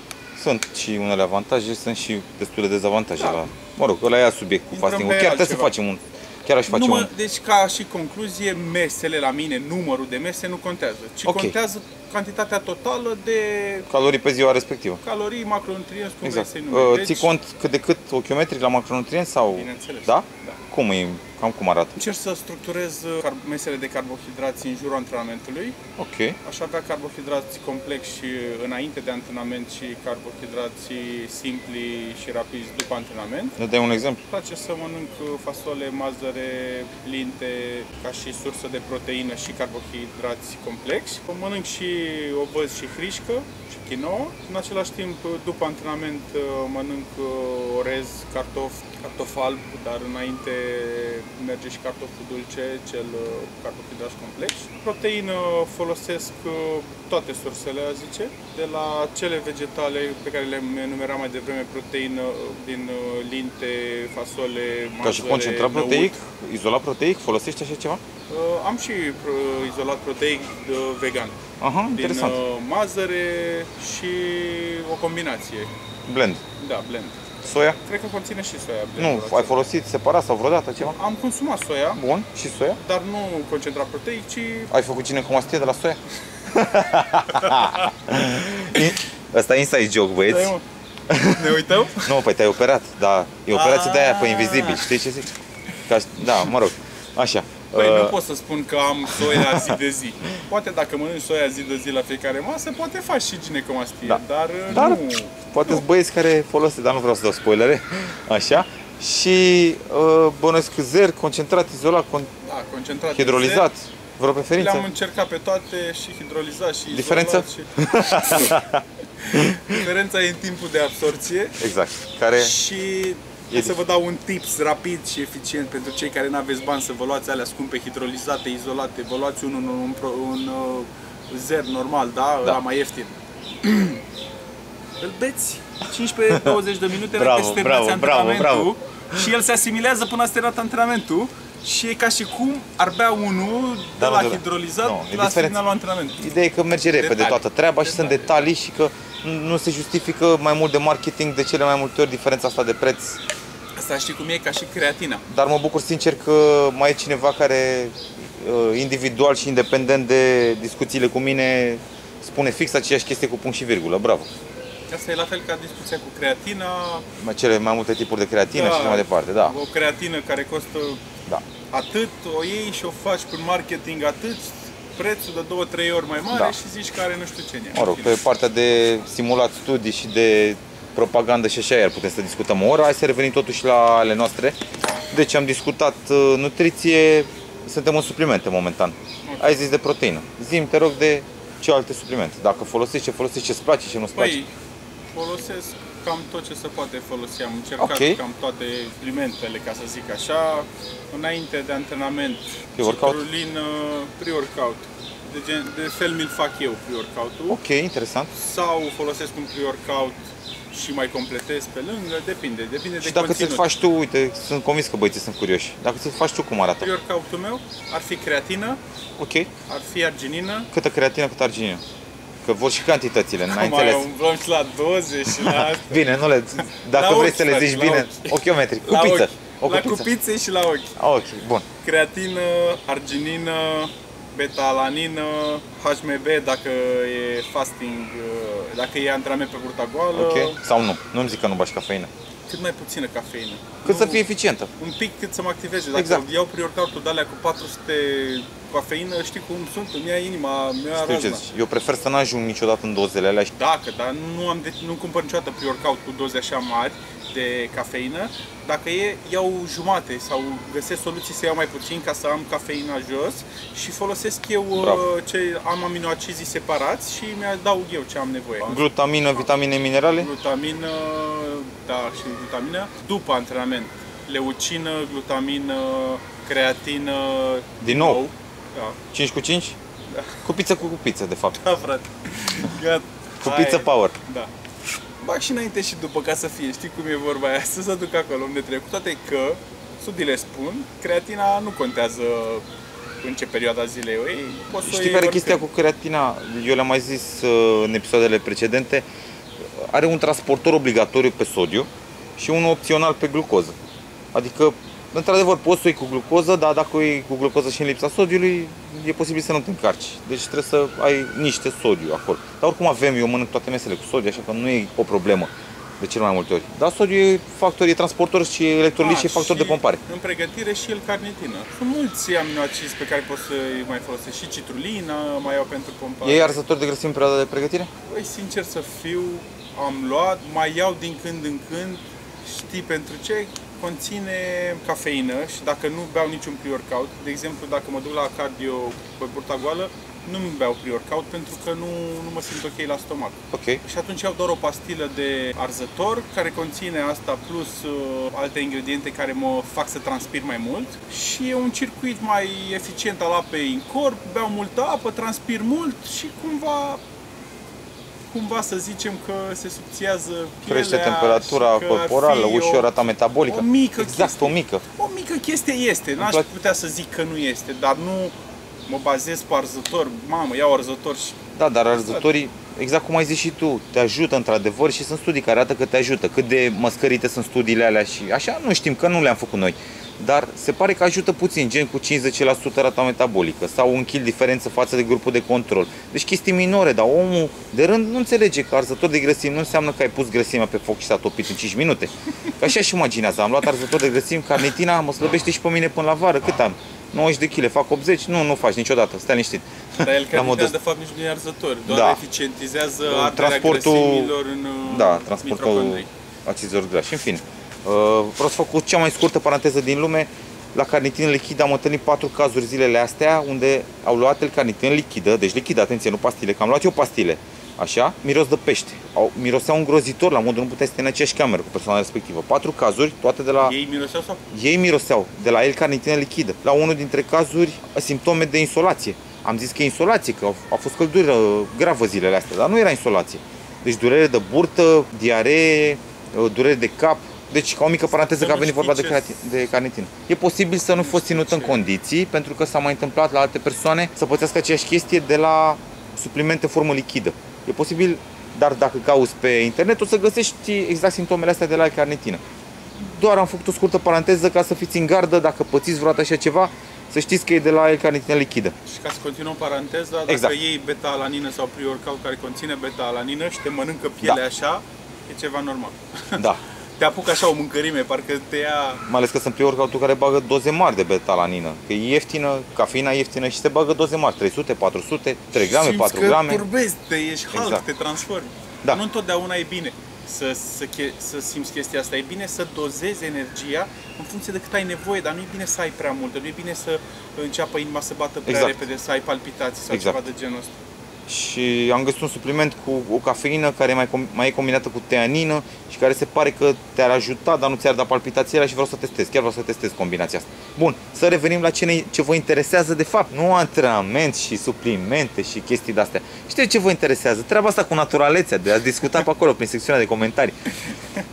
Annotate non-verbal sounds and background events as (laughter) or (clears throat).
Sunt și unele avantaje, sunt și destule dezavantaje Da. la... Mă rog, ăla e alt subiect cu Intrăm fasting pe Chiar trebuie să altceva. facem un... Chiar aș face Număr, un... Deci, ca și concluzie, mesele la mine, numărul de mese nu contează, ci Ok. contează cantitatea totală de Calorii pe ziua respectivă. calorii, macronutrienți, cum Exact. vrei să-i numeri. Uh, Ții cont cât de cât ochiometric la macronutrienți sau... Bineînțeles. Da? Da. Cum e? Cam cum arată? Încerc să structurez uh, car- mesele de carbohidrați în jurul antrenamentului. Ok. Aș avea carbohidrați complexi înainte de antrenament și carbohidrați simpli și rapizi după antrenament. Ne dai un exemplu? Îmi place să mănânc uh, fasole, mazăre, linte ca și sursă de proteină și carbohidrați complexi. Mănânc și ovăz și hrișcă și quinoa. În același timp, uh, după antrenament, uh, mănânc uh, orez, cartof, cartof alb, dar înainte merge și cartoful dulce, cel uh, carbohidrat complex. Proteină folosesc uh, toate sursele, aș zice, de la cele vegetale pe care le-am enumerat mai devreme, proteină uh, din uh, linte, fasole, Ca și mazăre, concentrat năut. proteic, izolat proteic, folosești așa ceva? Uh, am și uh, izolat proteic uh, vegan Aha, din interesant. uh, mazăre și o combinație. Blend. Da, blend. Soia? Cred că conține și soia. Nu, blendul ai ăsta. folosit separat sau vreodată ceva? Am consumat soia, Bun. Și soia? dar nu concentrat proteic, ci Ai făcut ginecomastie de la soia? (laughs) Asta e inside joke, băieți. Stai, mă. Ne uităm? (laughs) Nu, păi te-ai operat, dar e operație de aia pe Ah. invizibil, știi ce zic? Ca, da, mă rog, așa. Păi Uh, nu pot să spun că am soia zi de zi. (laughs) Poate dacă mănânci soia zi de zi la fiecare masă, poate faci și ginecomastie, Da. dar, uh, Dar nu. poate sunt băieți care folosesc, dar nu vreau să dau spoilere, (laughs) așa. Și uh, bănuiesc zer, concentrat, izolat, con- Da, concentrat. în hidrolizat, vreo zer. preferință? Le-am încercat pe toate și hidrolizat și izolat Diferență? Și... (laughs) Diferența e în timpul de absorție Exact, care și E să vă dau un tips rapid și eficient pentru cei care nu aveți bani să vă luați alea scumpe, hidrolizate, izolate. Vă luați unul, un, un, pro- un, uh, zer normal, da? Da. La mai ieftin. (clears throat) Îl beți 15-20 de minute Bravo, înainte să terminați bravo, bravo, antrenamentul și el se asimilează până ați terminat antrenamentul și e ca și cum ar bea unul de Da, la nu, da. hidrolizat Nu, e la diferență. finalul antrenamentului. Ideea e că merge repede Detalii. toată treaba și sunt Detalii. detalii și că nu se justifică mai mult de marketing de cele mai multe ori diferența asta de preț. Asta știi cum e ca și creatina. Dar mă bucur sincer că mai e cineva care uh, individual și independent de discuțiile cu mine spune fix aceeași chestie cu punct și virgulă. Bravo. Asta e la fel ca discuția cu creatina. Mai cele mai multe tipuri de creatină și așa mai departe, da. O creatină care costă Da. atât, o iei și o faci prin marketing atât, prețul de 2-3 ori mai mare Da. și zici că are nu știu ce în ea. Mă rog, pe partea de simulat studii și de propagandă și așa, iar putem să discutăm o oră. Hai să revenim totuși la ale noastre. Deci am discutat uh, nutriție, suntem în suplimente momentan. Ai zis de proteină. Zim, te rog, de ce alte suplimente. Dacă folosești ce folosești, ce-ți place, ce nu-ți place. Păi, folosesc cam tot ce se poate folosi. Am încercat Ok. cam toate suplimentele, ca să zic așa. Înainte de antrenament, Pre-workout? citrulină, pre-workout. De, gen, de fel mi-l fac eu pre-workout-ul. Ok, interesant. Sau folosesc un pre-workout și mai completez pe lângă, depinde, depinde Și de dacă conținut. ți-l faci tu, uite, sunt convins că băieții sunt curioși. Dacă ți-l faci tu, cum arată? Pre-workout-ul meu ar fi creatină, Ok. ar fi arginină, Câtă creatină, câtă arginină? Că vor și cantitățile, n-ai mai înțeles? umblăm și la doze și la asta. Bine, nu le... Dacă La vrei ochi, să le frate, zici la bine, ochi. ochiometri, la cupiță. ochi. O la cupiță. cupițe și la ochi. Ah, ok, bun. Creatină, arginină, beta-alanină, HMB dacă e fasting, uh, dacă e antrenament pe burta goală. Ok. Sau nu. Nu-mi zic că nu bași cafeină. cât mai puțină cafeină. Cât Nu- să fie eficientă. un pic cât să mă activeze. Dacă Exact. iau pre-workout-ul de alea cu 400 cafeină, știi cum sunt, îmi ia inima, mi ia Știu ce razna. zici. Eu prefer să n-ajung niciodată în dozele alea și Dacă, dar nu am de, nu cumpăr niciodată pre-workout cu doze așa mari de cafeină. Dacă e, iau jumate sau găsesc soluții să iau mai puțin ca să am cafeina jos și folosesc eu Bravo. uh, ce am aminoacizii separați și mi-adaug eu ce am nevoie. glutamină, vitamine, minerale. Glutamină, da, și glutamină. După antrenament, leucină, glutamină, creatină. Din nou? Da, 5 cu 5? Da. Cu pizza cu pizza, de fapt. da frate. Gata. Cu Aia pizza e. power. Da. Bag și înainte și după ca să fie, știi cum e vorba aia, să se duc acolo unde trebuie. Cu toate că, studiile spun, creatina nu contează în ce perioada zilei o iei, poți să o Știi iei care e oricând. chestia cu creatina? Eu le-am mai zis uh, în episoadele precedente. Are un transportor obligatoriu pe sodiu și unul opțional pe glucoză. Adică, într-adevăr, poți să o iei cu glucoză, dar dacă o iei cu glucoză și în lipsa sodiului, e posibil să nu te încarci. Deci trebuie să ai niște sodiu acolo. Dar oricum avem, eu mănânc toate mesele cu sodiu, așa că nu e o problemă de cel mai multe ori. Dar sodiu e factor, e transportor și electrolit Ah, și e factor de pompare. În pregătire și el carnitină. Sunt mulți aminoacizi pe care poți să-i mai folosești. Și citrulina mai au pentru pompare. E arzător de grăsimi în perioada de pregătire? Băi, sincer să fiu, am luat, mai iau din când în când, știi pentru ce? Conține cafeină și dacă nu beau niciun pre-workout, de exemplu, dacă mă duc la cardio pe burta goală, nu mi beau pre-workout pentru că nu, nu mă simt ok la stomac. Ok. Și atunci iau doar o pastilă de arzător care conține asta plus uh, alte ingrediente care mă fac să transpir mai mult și e un circuit mai eficient al apei în corp, beau multă apă, transpir mult și cumva cumva să zicem că se subțiază pielea Crește temperatura și că ar corporală, fi ușor o, ta metabolică. o mică Exact, chestie. o mică. o mică chestie este, n-aș place- putea să zic că nu este, dar nu mă bazez pe arzător, mamă, iau arzător și Da, dar arzătorii, exact cum ai zis și tu, te ajută într-adevăr și sunt studii care arată că te ajută. Cât de măscărite sunt studiile alea și așa, nu știm, că nu le-am făcut noi. Dar se pare că ajută puțin, gen cu 50% rata metabolică sau un kil diferență față de grupul de control. Deci chestii minore, dar omul de rând nu înțelege că arzător de grăsimi nu înseamnă că ai pus grăsimea pe foc și s-a topit în 5 minute. Că așa și imaginează, am luat arzător de grăsimi, carnitina mă slăbește și pe mine până la vară. Cât am? 90 de kg, fac 80? Nu, nu faci niciodată, stai liniștit. Dar el (laughs) La care modul de fapt nici nu e arzător, doar Da. eficientizează Uh, arderea transportul- grăsimilor în uh, Da, transportul mitocondrii. acizilor grași. În fine, uh, vreau să fac o cea mai scurtă paranteză din lume. La carnitină lichidă am întâlnit patru cazuri zilele astea unde au luat el carnitină lichidă, deci lichidă, atenție, nu pastile, că am luat eu pastile. Așa, miros de pește. Au, miroseau îngrozitor la modul nu puteai să stai în aceeași cameră cu persoana respectivă. Patru cazuri, toate de la... Ei miroseau sau? Ei miroseau de la el carnitină lichidă. La unul dintre cazuri, simptome de insolație. Am zis că e insolație, că a a fost căldură gravă zilele astea, dar nu era insolație. Deci durere de burtă, diaree, durere de cap. Deci, ca o mică paranteză Să că a nu venit știi vorba de, ce- creati- de carnitină. E posibil să nu fi fost ținut în ce- condiții, pentru că s-a mai întâmplat la alte persoane să pățească aceeași chestie de la suplimente formă lichidă. E posibil, dar dacă cauți pe internet, o să găsești exact simptomele astea de la carnitină. Doar am făcut o scurtă paranteză ca să fiți în gardă, dacă pățiți vreodată așa ceva, să știți că e de la el carnitină lichidă. Și ca să continuăm paranteza, dacă Exact. iei beta-alanină sau pre-workout care conține beta-alanină și te mănâncă pielea Da. așa, e ceva normal. Da. (laughs) Te apucă așa o mâncărime, parcă te ia... Mai ales că sunt pre-workout care bagă doze mari de beta-alanină. Că e ieftină, cafeina e ieftină și se bagă doze mari. 300, 400, 3 grame, Simți 4 că grame. turbezi, te ești Hulk, Exact. te transformi. Da. Nu întotdeauna e bine să, să, che- să simți chestia asta. E bine să dozezi energia în funcție de cât ai nevoie, dar nu e bine să ai prea multă. Nu e bine să înceapă inima să bată prea Exact. repede, să ai palpitații sau Exact. ceva de genul ăsta. Și am găsit un supliment cu o cafeină care mai, com- mai e combinată cu teanină și care se pare că te-ar ajuta, dar nu ți-ar da palpitațiile și vreau să testez. Chiar vreau să testez combinația asta. Bun, să revenim la ce, ne, ce vă interesează de fapt. Nu antrenament și suplimente și chestii de-astea. Știți ce vă interesează? Treaba asta cu naturalețea, de a discuta pe acolo, prin secțiunea de comentarii.